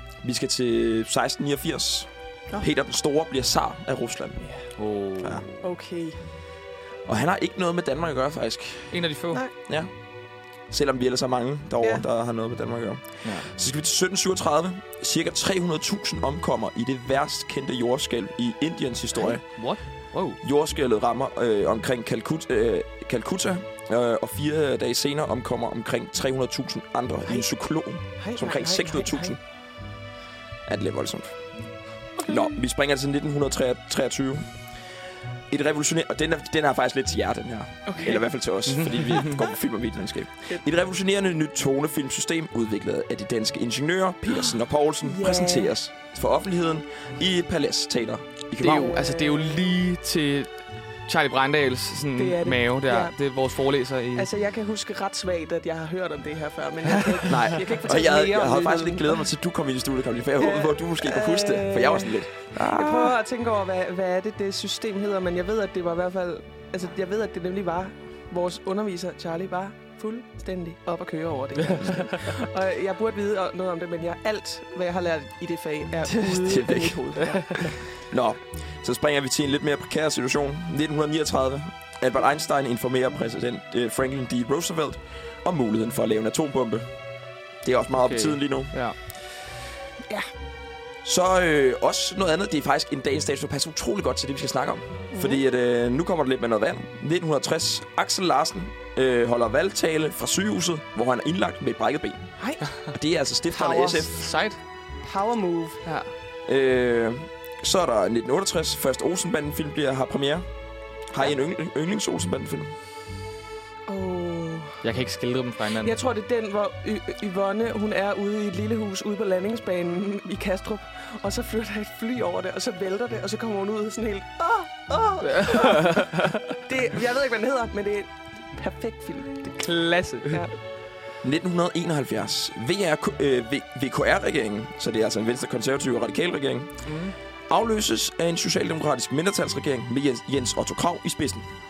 Vi skal til 1689. Nå. Peter den Store bliver zar af Rusland. Oh. Ja. Okay. Og han har ikke noget med Danmark at gøre, faktisk. En af de få. Nej. Selvom vi ellers er mange derovre, Ja. der har noget med Danmark at gøre. Ja. Så skal vi til 1737. Cirka 300.000 omkommer i det værst kendte jordskælv i Indiens historie. What? Wow. Jordskælvet rammer øh, omkring Calcut- øh, Calcutta, øh, og fire dage senere omkommer omkring 300.000 andre i en cyklon. Hej, Så omkring nej, nej, nej, 600.000. Ja, det er lidt voldsomt. Nå, vi springer til 1923. Et revolutionært... Og den er, den er faktisk lidt til jer, den her. nej. Okay. Mhm. Eller i hvert fald til os, fordi vi går på film og videolandskab. Et revolutionerende nyt tonefilmsystem, udviklet af de danske ingeniører Petersen og Poulsen, Ja. yeah. præsenteres for offentligheden i et paladsteater i Det er, København. jo, altså, det er jo lige til Charlie Brandals sådan, Det er det. mave der. Ja. Ja. Det er vores forelæser i... Altså, jeg kan huske ret svagt, at jeg har hørt om det her før, men jeg kan ikke, Nej, jeg kan ikke og fortælle jeg, mere jeg om havde det faktisk nu. lidt glædet mig til, at du kom ind i studiet, Karoline, for jeg håbede Øh, på, at du måske kunne huske det, for jeg var sådan lidt... Jeg prøver Ah, at tænke over, hvad, hvad er det, det system hedder, men jeg ved, at det var i hvert fald... Altså, jeg ved, at det nemlig var... Vores underviser, Charlie, var fuldstændig op at køre over det. her system. og jeg burde vide noget om det, men jeg, alt, hvad jeg har lært i det fag, er Det er ude af væk. mit hoved. Ja. Nå, så springer vi til en lidt mere prekær situation. 1939. Albert Einstein informerer præsident øh, Franklin D. Roosevelt om muligheden for at lave en atombombe. Det er også meget Okay. okay. op i tiden lige nu. Ja. Så øh, også noget andet. Det er faktisk en dagens dato, der passer utrolig godt til det, vi skal snakke om. Mhm. Mm. Fordi at, øh, nu kommer der lidt med noget vand. 1960. Axel Larsen øh, holder valgtale fra sygehuset, hvor han er indlagt med et brækket ben. Hej, Og det er altså stifteren Power. af SF. Sejt. power move. Ja. Øh, så er der 1968. Første Olsenbanden-film bliver, har premiere. Har I en yngling, yndlings Olsenbanden-film? Oh. Jeg kan ikke skildre dem fra hinanden. Jeg tror, det er den, hvor Y- Y- Yvonne hun er ude i et lille hus ude på landingsbanen i Kastrup. Og så flytter et fly over det, og så vælter det, og så kommer hun ud sådan helt... Åh, åh, åh." det, jeg ved ikke, hvad den hedder, men det er en perfekt film. Det er Klasse. Ja. 1971. VR, øh, V- VKR-regeringen, så det er altså en venstre-konservativ og radikal regering, Mm. afløses af en socialdemokratisk mindretalsregering med Jens- Jens Otto Krav i spidsen.